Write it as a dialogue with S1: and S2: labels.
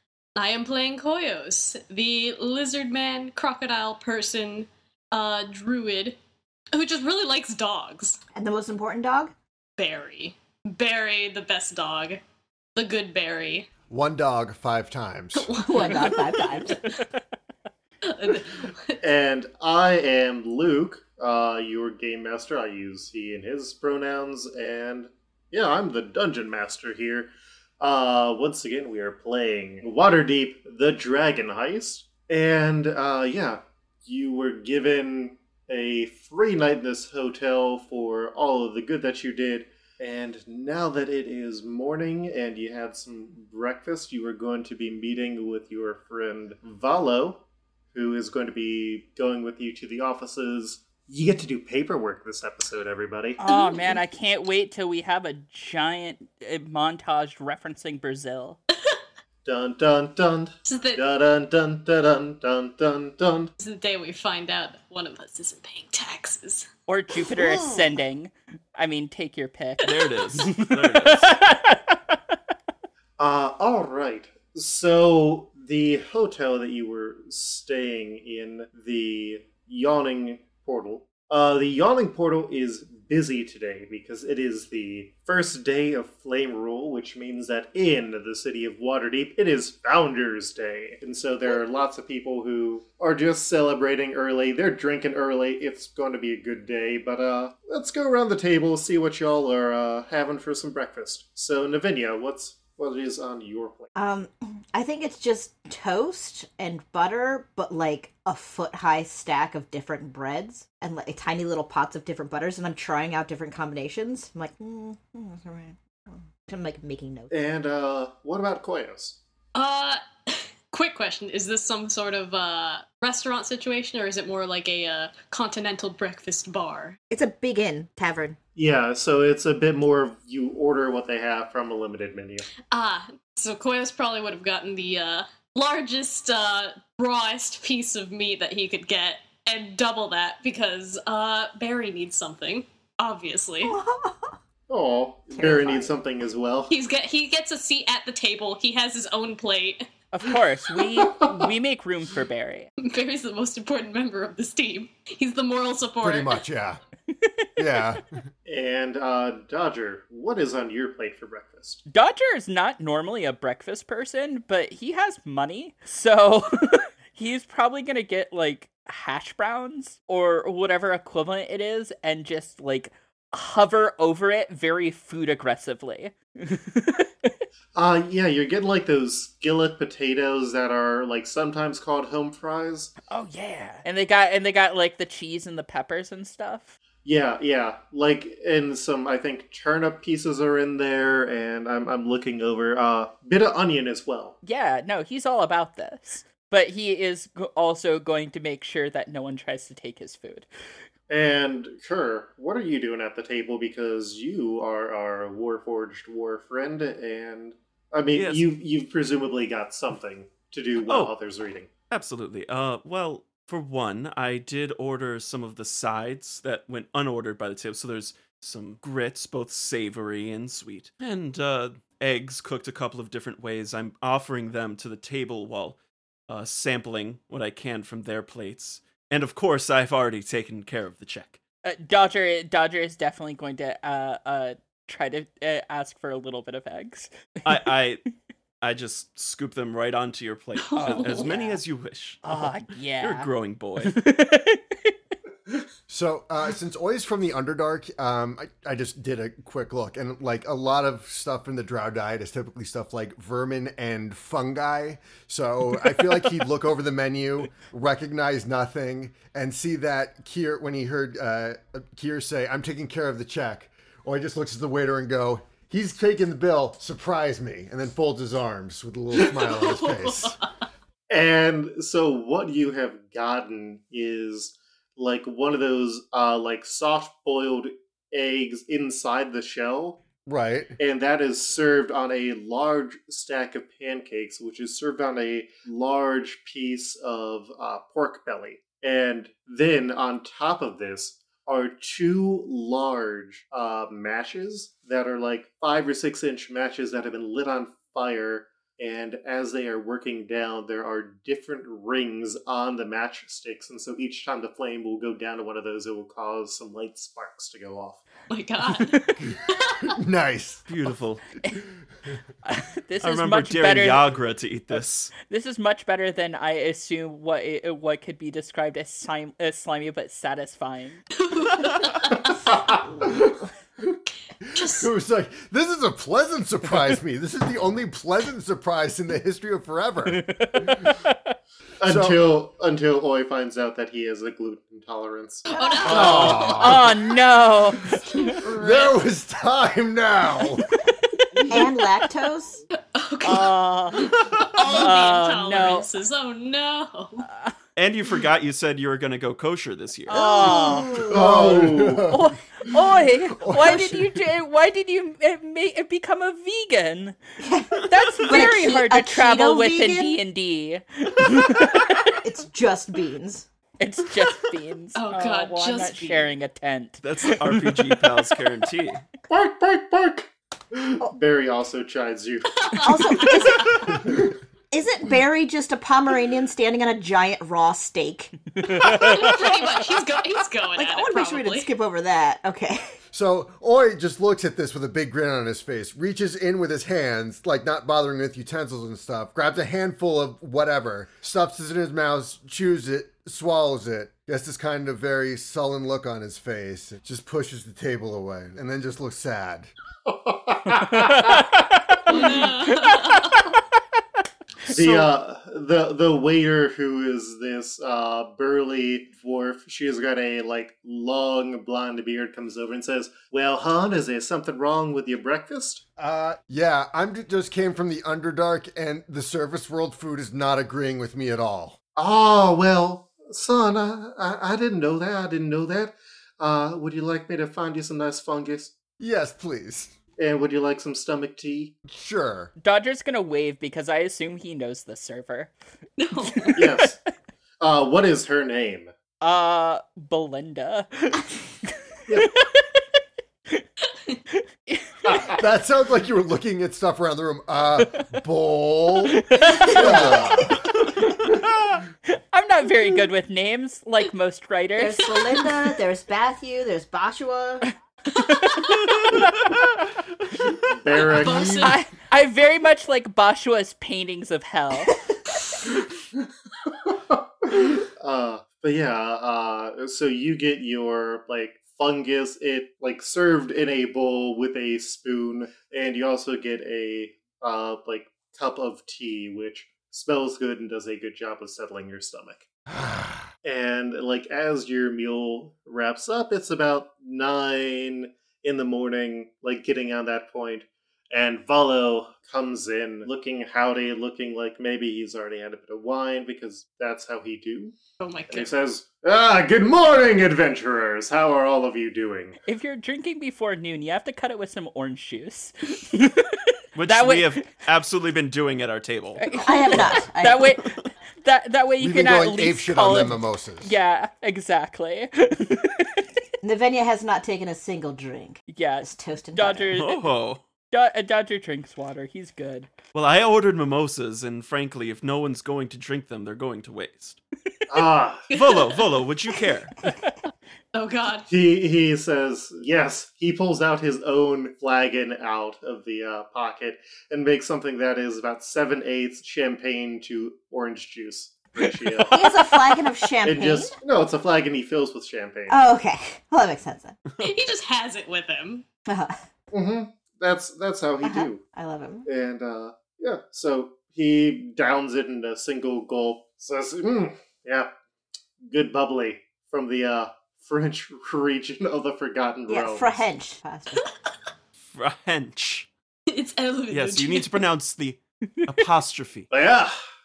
S1: I am playing Koyos, the lizard man, crocodile person, uh, druid, who just really likes dogs.
S2: And the most important dog?
S1: Barry. Barry, the best dog. The good Barry.
S3: One dog, five times.
S2: One dog, five times.
S4: And I am Luke, uh, your game master. I use he and his pronouns, and yeah, I'm the dungeon master here. Uh, once again, we are playing Waterdeep: The Dragon Heist, and uh, yeah, you were given a free night in this hotel for all of the good that you did. And now that it is morning and you had some breakfast, you are going to be meeting with your friend Valo, who is going to be going with you to the offices. You get to do paperwork this episode, everybody.
S5: oh man, I can't wait till we have a giant uh, montage referencing Brazil.
S4: Dun dun dun
S1: this, is the,
S4: dun dun dun dun dun dun dun.
S1: this is the day we find out that one of us isn't paying taxes.
S5: Or Jupiter ascending. I mean, take your pick.
S6: There it is. There it is.
S4: Uh, all right. So the hotel that you were staying in, the Yawning Portal. Uh, the Yawning Portal is busy today because it is the first day of Flame Rule, which means that in the city of Waterdeep, it is Founders Day, and so there are lots of people who are just celebrating early. They're drinking early. It's going to be a good day. But uh, let's go around the table, see what y'all are uh, having for some breakfast. So, Navinia, what's what is on your plate?
S2: Um, I think it's just toast and butter, but like a foot high stack of different breads and like tiny little pots of different butters. And I'm trying out different combinations. I'm like, mm, mm, that's all right. Mm. I'm like making notes.
S4: And uh, what about Koyos?
S1: Uh, quick question: Is this some sort of uh restaurant situation, or is it more like a uh, continental breakfast bar?
S2: It's a big inn tavern.
S4: Yeah, so it's a bit more of you order what they have from a limited menu.
S1: Ah, so Koyos probably would have gotten the uh largest, uh rawest piece of meat that he could get, and double that because uh Barry needs something. Obviously,
S4: Oh, Barry
S2: Terrifying.
S4: needs something as well.
S1: he's get he gets a seat at the table. He has his own plate.
S5: Of course, we we make room for Barry.
S1: Barry's the most important member of this team. He's the moral support.
S3: Pretty much, yeah. yeah.
S4: And uh, Dodger, what is on your plate for breakfast?
S5: Dodger is not normally a breakfast person, but he has money, so he's probably gonna get like hash browns or whatever equivalent it is, and just like hover over it very food aggressively.
S4: Uh, yeah, you're getting like those skillet potatoes that are like sometimes called home fries.
S5: oh yeah, and they got and they got like the cheese and the peppers and stuff.
S4: Yeah, yeah. Like and some I think turnip pieces are in there and I'm I'm looking over uh bit of onion as well.
S5: Yeah, no, he's all about this. But he is go- also going to make sure that no one tries to take his food.
S4: And Kerr, what are you doing at the table because you are our warforged war friend and I mean
S6: Yes.
S4: you you've presumably got something to do while
S6: Oh.
S4: others reading.
S6: Absolutely. Uh, well, for one, I did order some of the sides that went unordered by the table. So there's some grits, both savory and sweet, and uh, eggs cooked a couple of different ways. I'm offering them to the table while uh, sampling what I can from their plates. And of course, I've already taken care of the check.
S5: Uh, Dodger, Dodger is definitely going to uh, uh, try to uh, ask for a little bit of eggs.
S6: I, I, I just scoop them right onto your plate,
S1: Oh,
S6: as, as many
S5: yeah.
S6: as you wish.
S5: Ah, yeah.
S6: You're a growing boy.
S3: So, uh, since Oi's from the Underdark, um, I, I just did a quick look, and like a lot of stuff in the Drow diet is typically stuff like vermin and fungi. So, I feel like he'd look over the menu, recognize nothing, and see that Kier, when he heard uh, Kier say, I'm taking care of the check, Oi just looks at the waiter and go, He's taking the bill, surprise me, and then folds his arms with a little smile on his face.
S4: And so what you have gotten is like one of those uh like soft boiled eggs inside the shell
S3: Right.
S4: and that is served on a large stack of pancakes which is served on a large piece of uh, pork belly and then on top of this are two large uh, matches that are like five or six inch matches that have been lit on fire and as they are working down there are different rings on the matchsticks and so each time the flame will go down to one of those it will cause some light sparks to go off
S1: Oh my god.
S3: nice.
S6: Beautiful.
S5: this
S6: I
S5: is
S6: remember
S5: much
S6: daring
S5: better.
S6: Yagra to eat this.
S5: This is much better than I assume what it, what could be described as, sim- as slimy but satisfying.
S1: Just
S3: It was like, this is a pleasant surprise me. This is the only pleasant surprise in the history of forever. So-
S4: until until Oi finds out that he has a gluten intolerance.
S5: Oh no!
S3: There was time now.
S2: and lactose.
S1: oh, god.
S5: Oh.
S1: all
S5: oh,
S1: the
S5: no.
S1: intolerances. Oh no.
S6: And you forgot you said you were going to go kosher this year.
S5: oh.
S3: Oh,
S5: Oi, oi, why did you do, why did you uh, ma- become a vegan? That's very
S2: ke-
S5: hard
S2: a
S5: to travel
S2: keto
S5: with in D
S2: vegan?
S5: and D.
S2: It's just beans.
S5: It's just beans.
S1: Oh, God,
S5: well, I'm
S1: just
S5: not
S1: beans.
S5: sharing a tent.
S6: That's the RPG Pals guarantee.
S4: Bark, bark, bark. Barry also chides you.
S2: Also, is it, isn't Barry just a Pomeranian standing on a giant raw steak?
S1: Pretty much. He's, go- he's going
S2: Like,
S1: at it
S2: I want to make sure
S1: probably.
S2: we didn't skip over that. Okay.
S3: So Oi just looks at this with a big grin on his face, reaches in with his hands, like not bothering with utensils and stuff, grabs a handful of whatever, stuffs it in his mouth, chews it, swallows it, gets this kind of very sullen look on his face, just pushes the table away, and then just looks sad.
S4: The uh, the the waiter who is this uh, burly dwarf. She's got a like long blonde beard. Comes over and says, "Well, hon, is there something wrong with your breakfast?"
S3: Uh, yeah, I'm ju- just came from the Underdark, and the surface world food is not agreeing with me at all.
S4: Oh well, son, I I, I didn't know that. I didn't know that. Uh, would you like me to find you some nice fungus?
S3: Yes, please.
S4: And would you like some stomach tea?
S3: Sure.
S5: Dodger's gonna wave because I assume he knows the server.
S1: No.
S4: Yes. uh, what is her name?
S5: Uh, Belinda.
S3: That sounds like you were looking at stuff around the room. Uh, bowl. Yeah.
S5: I'm not very good with names, like most
S2: There's
S5: writers.
S2: Belinda, there's Matthew, there's Bashua.
S4: Barrack.
S1: Bosun.
S5: I, I very much like Bashua's paintings of hell.
S4: uh, but yeah, uh, so you get your like fungus it like served in a bowl with a spoon, and you also get a uh, like cup of tea, which smells good and does a good job of settling your stomach. And like as your meal wraps up, it's about nine in the morning, like getting on that point. And Valo comes in looking howdy, looking like maybe he's already had a bit of wine because that's how he do.
S1: oh my
S4: And he
S1: god.
S4: says, Ah, good morning, adventurers. How are all of you doing?
S5: If you're drinking before noon, you have to cut it with some orange juice.
S6: Which
S5: That way-
S6: we have absolutely been doing at our table.
S2: I have not. I-
S5: that way, that that way you
S3: We've
S5: can
S3: been
S5: at
S3: going
S5: least
S3: apeshit
S5: call
S3: on
S5: it.
S3: them mimosas.
S5: yeah, exactly.
S2: Navenia has not taken a single drink.
S5: yes,
S2: It's toast and butter.
S5: Dodger.
S6: Oh.
S5: Do- uh, Dodger drinks water. He's good.
S6: Well, I ordered mimosas, and frankly, if no one's going to drink them, they're going to waste.
S4: ah,
S6: Volo, Volo, would you care?
S1: Oh god.
S4: he he says yes he pulls out his own flagon out of the uh, pocket and makes something that is about seven eighths champagne to orange juice ratio
S2: He has a flagon of
S4: and
S2: champagne.
S4: just no it's a flagon he fills with champagne
S2: Oh, okay. Well, that makes sense then.
S1: He just has it with him.
S2: Uh-huh.
S4: hmm that's that's how he
S2: Uh-huh.
S4: do
S2: I love him.
S4: and uh yeah so he downs it in a single gulp says mm, yeah good bubbly from the uh french region of the forgotten
S2: Yeah,
S4: realms
S2: French. Faster.
S6: French.
S1: It's elevated.
S6: Yes, you need to pronounce the apostrophe.
S4: But yeah.